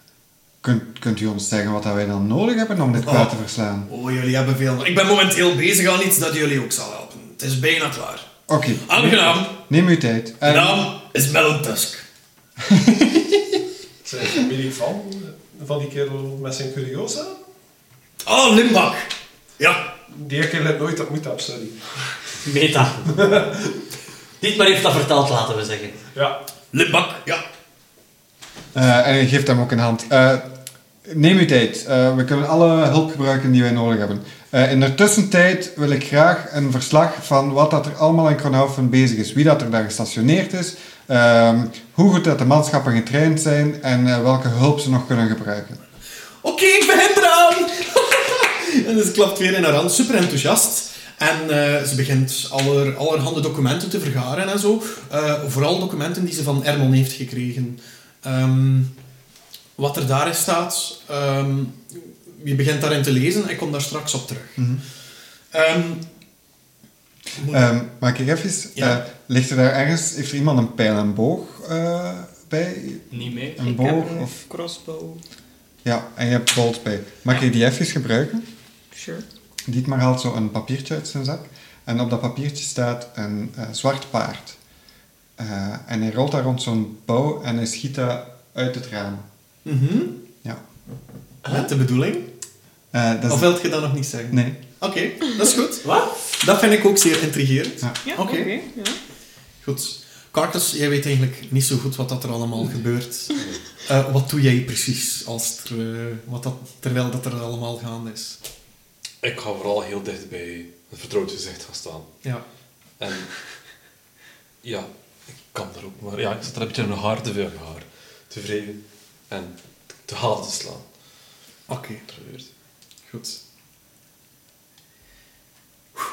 kunt, kunt u ons zeggen wat dat wij dan nodig hebben om dit Oh. kwaad te verslaan? Oh, jullie hebben veel... Ik ben momenteel bezig aan iets dat jullie ook zal helpen. Het is bijna klaar. Oké, Aangenaam. neem uw tijd. Eh, Mijn En naam is Melon Tusk. Zijn familie van, van die kerel met zijn curiosa? Oh, Limbak. Ja. Die kerel heb ik nooit ontmoet, heb, sorry. Meta. Dit maar heeft dat verteld, laten we zeggen. Ja, Limbak, ja. Eh, en hij geeft hem ook een hand. Eh, neem uw tijd. Eh, we kunnen alle hulp gebruiken die wij nodig hebben. Eh, in de tussentijd wil ik graag een verslag van wat dat er allemaal in Kronhoven bezig is. Wie dat er daar gestationeerd is. ehm, hoe goed dat de manschappen getraind zijn. En eh, welke hulp ze nog kunnen gebruiken. Oké, ik begin eraan! en ze klapt weer in haar hand, super enthousiast. En eh, ze begint aller, allerhande documenten te vergaren en zo. Eh, vooral documenten die ze van Ermon heeft gekregen. Ehm, wat er daarin staat, ehm, je begint daarin te lezen. Ik kom daar straks op terug. Mhm. Ehm, moet- Ehm maak ik even. Ja. eh, ligt er daar ergens... Heeft er iemand een pijl en boog eh, bij? Niet mee. Een ik boog? heb een Of... crossbow. Ja, en je hebt bolt bij. Mag ik die even gebruiken? Sure. Dietmar haalt zo een papiertje uit zijn zak. En op dat papiertje staat een eh, zwart paard. Eh, en hij rolt daar rond zo'n bouw en hij schiet dat uit het raam. mhm. Ja. Met de bedoeling? Eh, dat Of is... wilt je dat nog niet zeggen? Nee. Oké, dat is goed. Wat? Dat vind ik ook zeer intrigerend. Ja, Oké. oké. ja. Goed. Cartus, jij weet eigenlijk niet zo goed wat dat er allemaal gebeurt. Eh, wat doe jij precies als er, eh, wat dat, terwijl dat er allemaal gaande is? Ik ga vooral heel dicht bij een vertrouwd gezicht gaan staan. Ja. En ja, ik kan er ook maar. Ja, ik zat er een beetje in mijn haar te veel haar te wrijven en te halen te slaan. Oké, Wat er gebeurt. goed.